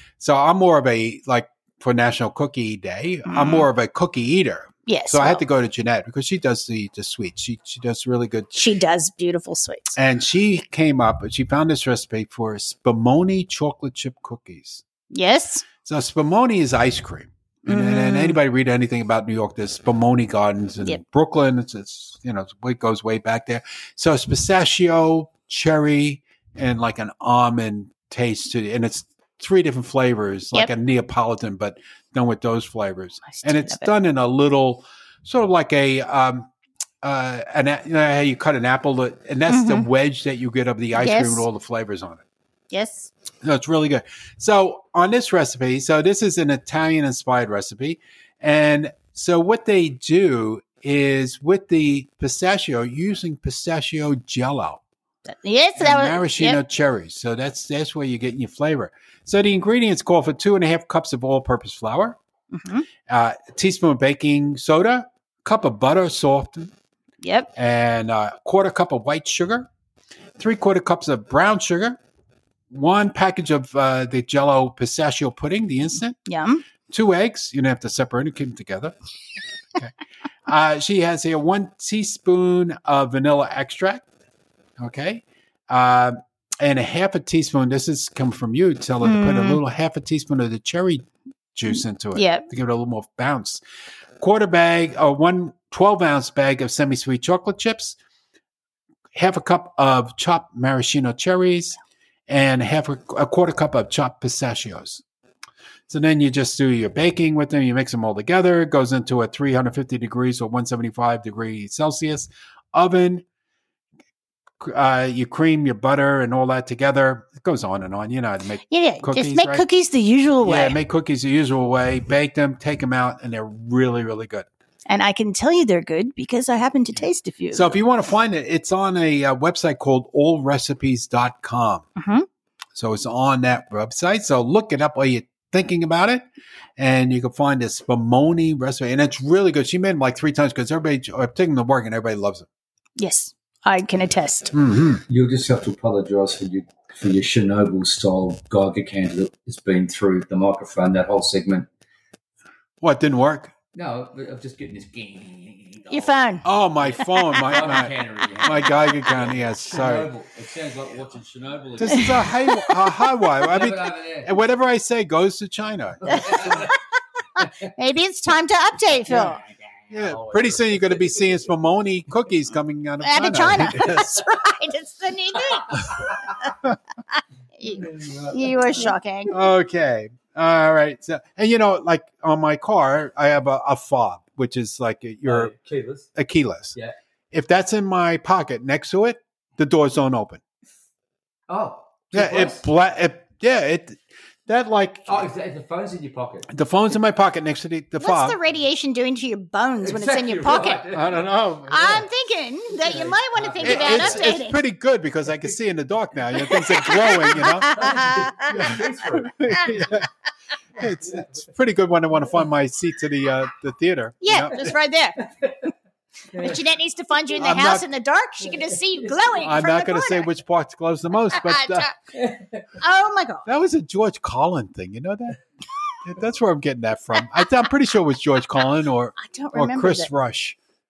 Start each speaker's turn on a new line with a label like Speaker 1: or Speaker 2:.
Speaker 1: so I'm more of a, like for National Cookie Day, I'm
Speaker 2: Mhm.
Speaker 1: more of a cookie eater.
Speaker 2: Yes.
Speaker 1: So I had
Speaker 2: well,
Speaker 1: to go to Jeanette because she does the, the sweets. She, she does really good.
Speaker 2: She does beautiful sweets.
Speaker 1: And she came up and she found this recipe for spumoni chocolate chip cookies.
Speaker 2: Yes.
Speaker 1: So spumoni is ice cream. And, and- and
Speaker 2: Mm.
Speaker 1: anybody read anything about New York? There's Spumoni Gardens in
Speaker 2: Yep.
Speaker 1: Brooklyn. It's, it's you know it goes way back there. So it's pistachio, cherry, and like an almond taste to it. And it's three different flavors, like
Speaker 2: Yep.
Speaker 1: a Neapolitan, but done with those flavors.
Speaker 2: I still
Speaker 1: And it's
Speaker 2: love it.
Speaker 1: done in a little sort of like a um uh an a- you know how you cut an apple, to- and that's the wedge that you get of the ice
Speaker 2: Mm-hmm. Yes.
Speaker 1: cream with all the flavors on it.
Speaker 2: Yes.
Speaker 1: No, it's really good. So on this recipe, so this is an Italian inspired recipe. And so what they do is with the pistachio, using pistachio jello
Speaker 2: Yes.
Speaker 1: and
Speaker 2: That was,
Speaker 1: maraschino
Speaker 2: yep.
Speaker 1: cherries. So that's that's where you're getting your flavor. So the ingredients call for two and a half cups of all purpose flour,
Speaker 2: Mhm.
Speaker 1: uh, a teaspoon of baking soda, cup of butter softened,
Speaker 2: Yep.
Speaker 1: and a quarter cup of white sugar, three quarter cups of brown sugar, one package of uh, the Jello pistachio pudding, the instant,
Speaker 2: Yum.
Speaker 1: two eggs. You don't have to separate them; keep them together. Okay. uh, she has here one teaspoon of vanilla extract. Okay. Uh, and a half a teaspoon. This is come from you. Tell her to put a
Speaker 2: Mm.
Speaker 1: little half a teaspoon of the cherry juice into it
Speaker 2: Yep.
Speaker 1: to give it a little more bounce. Quarter bag or one 12 ounce bag of semi sweet chocolate chips, half a cup of chopped maraschino cherries, and half a, a quarter cup of chopped pistachios. So then you just do your baking with them, you mix them all together. It goes into a 350 degrees or 175 degree Celsius oven. Uh, you cream your butter and all that together. It goes on and on. You know how to make
Speaker 2: Yeah. yeah.
Speaker 1: Cookies,
Speaker 2: Just make
Speaker 1: right?
Speaker 2: cookies the usual way.
Speaker 1: yeah, make cookies the usual way, bake them, take them out, and they're really, really good.
Speaker 2: and I can tell you they're good because I happen to taste a few.
Speaker 1: So if you want to find it, it's on a uh, website called allrecipes.com.
Speaker 2: Mhm.
Speaker 1: So it's on that website. So look it up while you're thinking about it, and you can find this spumoni recipe. And it's really good. She made them like three times because everybody, I'm taking the work and everybody loves it.
Speaker 2: yes, I can attest.
Speaker 1: Mm-hmm.
Speaker 3: You'll just have to apologise for your for your Chernobyl style Geiger counter that has been through the microphone that whole segment.
Speaker 1: What, didn't work?
Speaker 3: No, I'm just getting this.
Speaker 2: Your phone.
Speaker 1: Oh, my phone. My, my,
Speaker 3: counter.
Speaker 1: my Geiger counter. Yes, sorry.
Speaker 3: It sounds like watching Chernobyl.
Speaker 1: This is a high, a high wire. I mean,
Speaker 3: mean,
Speaker 1: and whatever I say goes to China.
Speaker 2: Maybe it's time to update, Phil.
Speaker 1: Yeah, pretty soon you're going to be seeing spumoni cookies coming out of
Speaker 2: Out
Speaker 1: China.
Speaker 2: of China.
Speaker 1: Yes.
Speaker 2: That's right. It's the new thing. you are shocking.
Speaker 1: okay. All right. So, and you know, like on my car, I have a, a fob, which is like your
Speaker 3: keyless.
Speaker 1: a keyless.
Speaker 3: Yeah.
Speaker 1: If that's in my pocket next to it, the doors don't open.
Speaker 3: Oh,
Speaker 1: Yeah. It bla- it yeah, it that like
Speaker 3: Oh, if the, if the phone's in your pocket.
Speaker 1: the phone's in my pocket next to the, the fob.
Speaker 2: What's the radiation doing to your bones when it's in your
Speaker 3: Exactly
Speaker 2: pocket?
Speaker 3: right.
Speaker 1: I don't know.
Speaker 2: I'm thinking that you might want to think
Speaker 1: It-
Speaker 2: about
Speaker 1: it's,
Speaker 2: updating.
Speaker 1: it's pretty good because I can see in the dark now. You know, things are glowing, you know.
Speaker 3: Through.
Speaker 1: it's, it's pretty good when I want to find my seat to the uh, the theater. you
Speaker 2: yeah,
Speaker 1: know?
Speaker 2: just right there. But Jeanette needs to find you in the
Speaker 1: I'm
Speaker 2: house
Speaker 1: not-
Speaker 2: in the dark. She can just see you glowing.
Speaker 1: I'm
Speaker 2: from
Speaker 1: not
Speaker 2: going to
Speaker 1: say which park's closed the most, but uh,
Speaker 2: oh my god!
Speaker 1: that was a George Collin thing. You know that? That's where I'm getting that from. I, I'm pretty sure it was George Collin or
Speaker 2: I don't
Speaker 1: or
Speaker 2: remember.
Speaker 1: Oh, Chris
Speaker 2: that.
Speaker 1: Rush.